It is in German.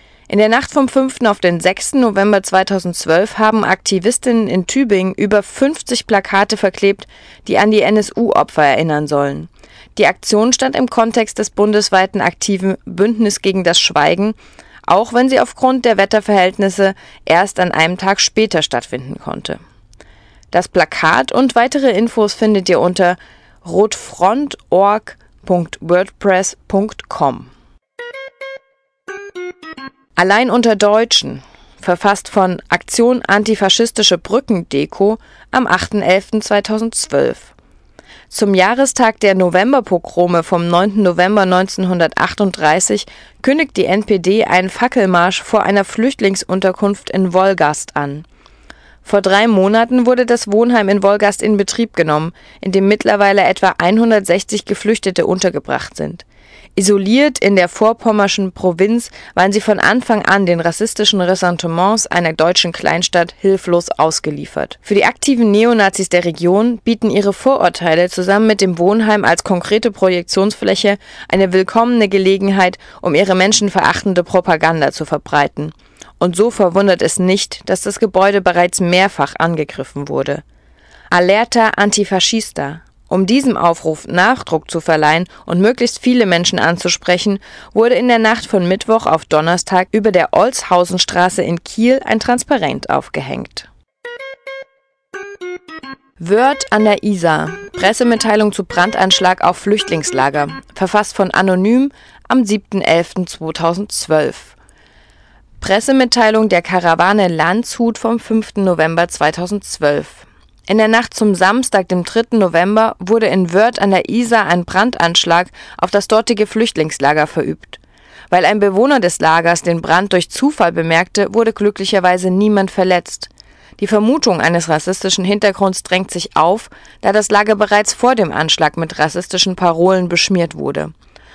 In der Nacht vom 5. auf den 6. November 2012 haben Aktivistinnen in Tübingen über 50 Plakate verklebt, die an die NSU-Opfer erinnern sollen. Die Aktion stand im Kontext des bundesweiten aktiven Bündnis gegen das Schweigen, auch wenn sie aufgrund der Wetterverhältnisse erst an einem Tag später stattfinden konnte. Das Plakat und weitere Infos findet ihr unter rotfront.org.wordpress.com. Allein unter Deutschen, verfasst von Aktion Antifaschistische Brückendeko am 8.11.2012. Zum Jahrestag der Novemberpogrome vom 9. November 1938 kündigt die NPD einen Fackelmarsch vor einer Flüchtlingsunterkunft in Wolgast an. Vor drei Monaten wurde das Wohnheim in Wolgast in Betrieb genommen, in dem mittlerweile etwa 160 Geflüchtete untergebracht sind. Isoliert in der vorpommerschen Provinz waren sie von Anfang an den rassistischen Ressentiments einer deutschen Kleinstadt hilflos ausgeliefert. Für die aktiven Neonazis der Region bieten ihre Vorurteile zusammen mit dem Wohnheim als konkrete Projektionsfläche eine willkommene Gelegenheit, um ihre menschenverachtende Propaganda zu verbreiten. Und so verwundert es nicht, dass das Gebäude bereits mehrfach angegriffen wurde. Alerta Antifaschista um diesem Aufruf Nachdruck zu verleihen und möglichst viele Menschen anzusprechen, wurde in der Nacht von Mittwoch auf Donnerstag über der Olshausenstraße in Kiel ein Transparent aufgehängt. Wörth an der Isar. Pressemitteilung zu Brandanschlag auf Flüchtlingslager. Verfasst von Anonym am 7.11.2012. Pressemitteilung der Karawane Landshut vom 5. November 2012. In der Nacht zum Samstag, dem 3. November, wurde in Wörth an der Isar ein Brandanschlag auf das dortige Flüchtlingslager verübt. Weil ein Bewohner des Lagers den Brand durch Zufall bemerkte, wurde glücklicherweise niemand verletzt. Die Vermutung eines rassistischen Hintergrunds drängt sich auf, da das Lager bereits vor dem Anschlag mit rassistischen Parolen beschmiert wurde.